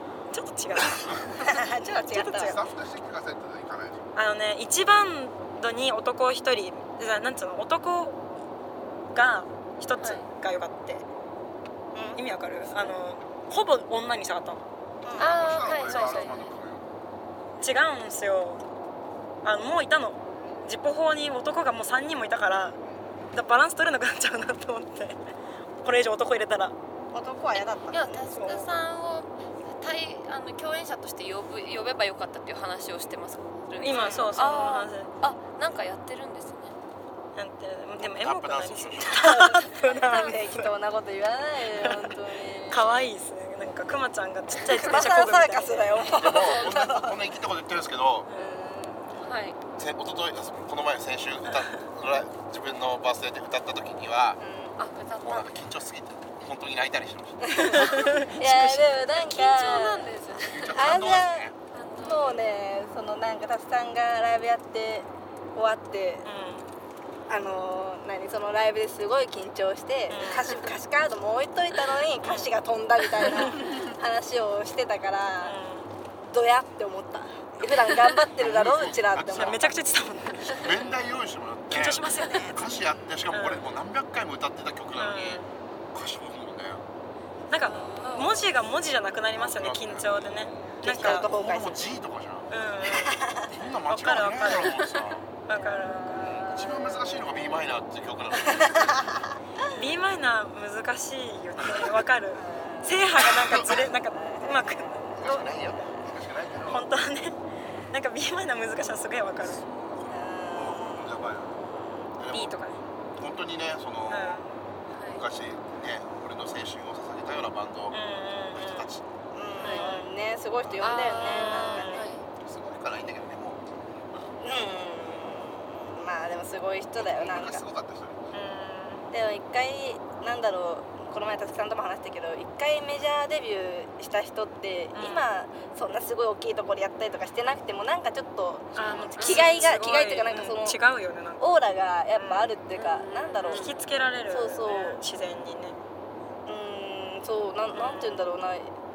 ちょっと違うちょっと違っちょっと違たうスタッフとして聞かせていかないでしょあのね一番度に男一人じゃあなんつうの男が一つがよかった、意味わかるあのほぼ女にしたかったのああはいそはしいたはら俺がアルいマの組むよ違うんですよあのもういたのジッポ法に男がもう3人もいたからだバランス取れなくなっちゃうなと思ってこれ以上男入れたら男は嫌だったいやタスクさんを対あの共演者として呼ぶ呼べばよかったっていう話をしてます今そうそのあ話ーあなんかやってるんですねなんてでもエタッモプくダンなスりでしそょう 適当なこと言わないでよ本当に可愛いですねなんかクマちゃんがちっちゃい 自バ転タ車こーぐみサたいーカスだよでもこんなこんな生きったこと言ってるんですけどははいせ一昨日あそうこの前先週歌っラ自分のバースデーで歌った時にはあ歌っもうなたんか緊張しすぎて本当に泣いたりしてましたいやでもなん緊張なんかです緊張感動ですねあのもうねそのなんかタスさんがライブやって終わってあのー何そのライブですごい緊張してうん歌詞歌詞カードも置いといたのに歌詞が飛んだみたいな 話をしてたからドヤって思った普段頑張ってるだろううちらって思うんめっちゃくちゃ言ってたもんね面談用意してもらって緊張しま すよね歌詞やってしかもこれもう何百回も歌ってた曲なのに、歌詞ももうねなんか文字が文字じゃなくなりますよね緊張でねなん緊張とか崩ほ壊するぼ G とかじゃんうこんな間違いないだろうってさんだから一番難しいのが b マイナーっていう曲なの に B マイナー難しいよねわかる制覇がなんか ずれなんかうま難くしくないよ難しくないけど本当はねなんか B マイナー難しいのすごいわかるやばいよ B とかね本当にねその、昔ね俺の青春を捧げたようなバンドの人たちうんねすごい人呼んだよねなんかねすごいからいいんだけどねもううんまあでもすごい人だよなんか昔すごかった人にでも一回なんだろうこの前たくさんとも話したけど一回メジャーデビューした人って、うん今そんなすごい大きいところやったりとかしてなくてもなんかちょっと気気概が気概っていうかなんかその違うよねなんかオーラがやっぱあるっていうか、うんなんだろうう引きつけられるよねそうそう自然にねーんそうなんなんて言うんだろうな